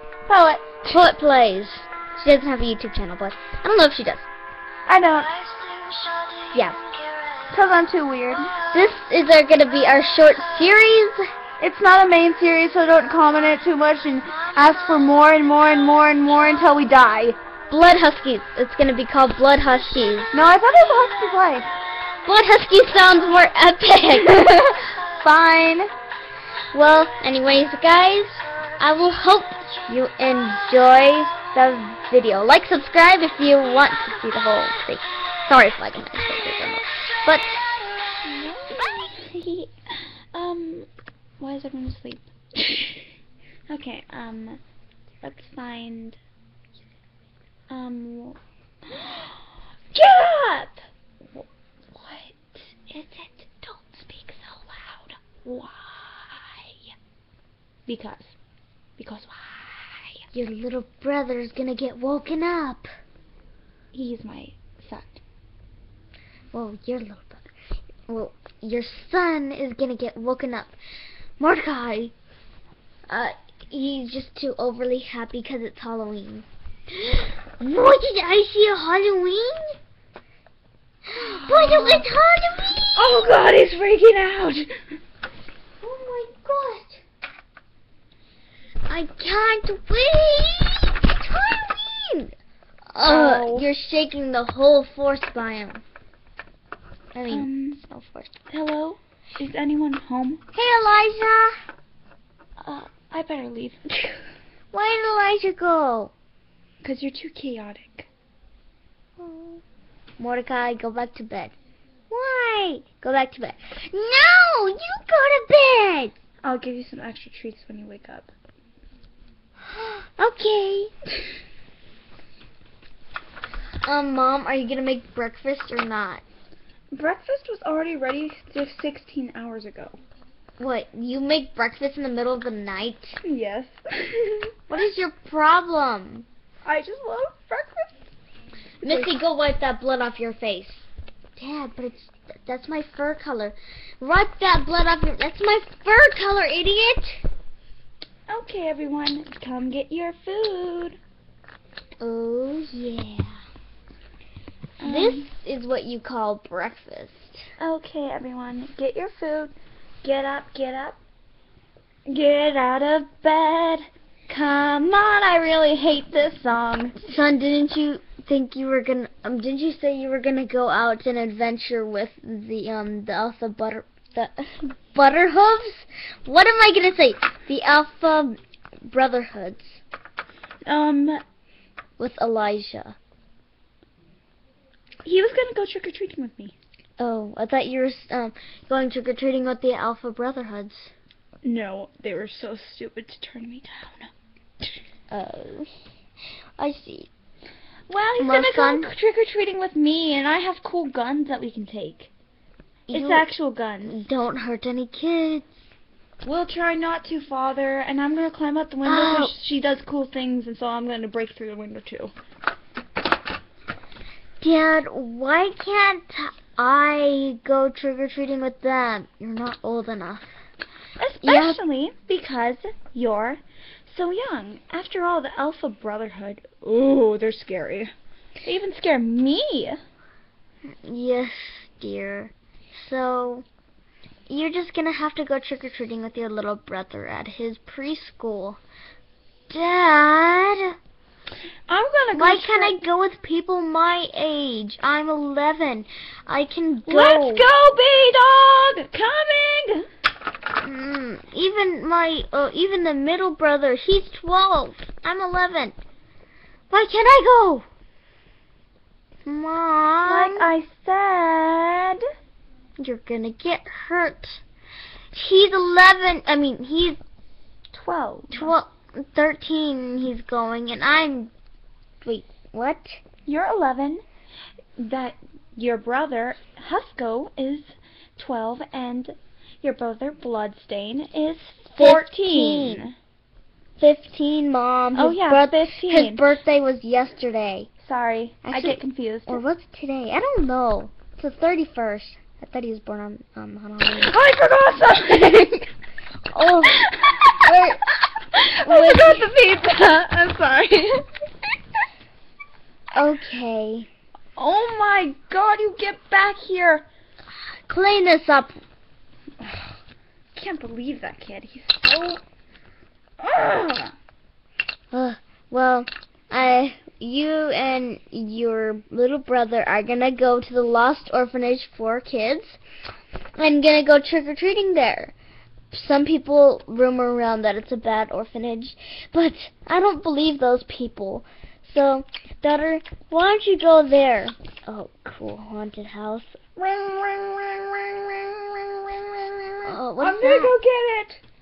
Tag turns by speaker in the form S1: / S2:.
S1: Poet.
S2: Poet Plays. She doesn't have a YouTube channel, but I don't know if she does.
S1: I don't.
S2: Yeah.
S1: Because I'm too weird.
S2: This is our, gonna be our short series.
S1: It's not a main series, so don't comment it too much and ask for more and more and more and more until we die.
S2: Blood Huskies. It's gonna be called Blood Huskies.
S1: No, I thought it was Husky Play.
S2: Blood Huskies sounds more epic.
S1: Fine.
S2: well, anyways, guys, I will hope you enjoy the video. Like, subscribe if you want to see the whole thing. Sorry if I can but
S1: um, why is everyone asleep? okay, um, let's find, um, get up! What is it? Don't speak so loud. Why? Because. Because why?
S2: your little brother's gonna get woken up.
S1: He's my son.
S2: Well, your little brother. Well, your son is gonna get woken up. Mordecai, uh, he's just too overly happy because it's Halloween. What did I see a Halloween? But it was Halloween!
S1: Oh god, he's freaking out!
S2: Oh my god! I can't wait! Uh,
S1: Oh.
S2: you're shaking the whole force biome. I mean,
S1: Um,
S2: force.
S1: hello? Is anyone home?
S2: Hey, Elijah!
S1: Uh, I better leave.
S2: Why did Elijah go?
S1: Because you're too chaotic.
S2: Oh. Mordecai, go back to bed. Why? Go back to bed. No! You go to bed!
S1: I'll give you some extra treats when you wake up.
S2: Okay. Um, Mom, are you gonna make breakfast or not?
S1: Breakfast was already ready just 16 hours ago.
S2: What, you make breakfast in the middle of the night?
S1: Yes.
S2: What is your problem?
S1: I just love breakfast.
S2: Missy, go wipe that blood off your face. Dad, but it's that's my fur color. Wipe that blood off your. That's my fur color, idiot.
S1: Okay, everyone, come get your food.
S2: Oh yeah.
S1: Um,
S2: This is what you call breakfast.
S1: Okay, everyone, get your food. Get up, get up. Get out of bed. Come on, I really hate this song.
S2: Son, didn't you think you were gonna? Um, didn't you say you were gonna go out and adventure with the um the alpha butter the butterhooves? What am I gonna say? The alpha brotherhoods
S1: Um,
S2: with Elijah.
S1: he was gonna go trick or treating with me.
S2: Oh, I thought you were um going trick or treating with the alpha brotherhoods.
S1: No, they were so stupid to turn me down.
S2: Oh, I see.
S1: Well, he's
S2: Well,
S1: gonna go trick or treating with me, and I have cool guns that we can take. It's actual guns.
S2: don't hurt any kids.
S1: We'll try not to, Father, and I'm gonna climb out the window
S2: Oh.
S1: she does cool things, and so I'm gonna break through the window too.
S2: Dad, why can't I go trick or treating with them? You're not old enough.
S1: Especially because you're so young. After all, the Alpha Brotherhood, ooh, they're scary. They even scare me.
S2: Yes, dear. So, you're just gonna have to go trick or treating with your little brother at his preschool. Dad,
S1: I'm gonna go.
S2: why can't I go with people my age? I'm 11. I can go.
S1: Let's go, B Dog! Coming!
S2: Mm, even my, uh, even the middle brother, he's 12. I'm 11. Why can't I go? Mom,
S1: Like I said.
S2: You're gonna get hurt. He's 11. I mean, he's
S1: 12.
S2: 12, 13. He's going, and I'm. Wait, what?
S1: You're 11. That your brother Husko is 12, and your brother Bloodstain is 14.
S2: 15, Mom.
S1: Oh yeah, 15.
S2: His birthday was yesterday.
S1: Sorry, I get confused.
S2: Or what's today? I don't know. It's the 31st. I thought he was born on um on Halloween.
S1: I forgot something.
S2: Oh, wait,
S1: I
S2: wait.
S1: forgot the pizza. I'm sorry.
S2: Okay.
S1: oh my God! You get back here.
S2: Clean this up.
S1: Can't believe that kid. He's so. Ugh.
S2: Uh, well, I, you and your little brother are gonna go to the Lost Orphanage for kids, and gonna go trick or treating there. Some people rumor around that it's a bad orphanage, but I don't believe those people. So, daughter, why don't you go there? Oh, cool haunted house. Ring ring ring ring ring ring ring ring ring Oh, what's
S1: I'm gonna
S2: that?
S1: go get it.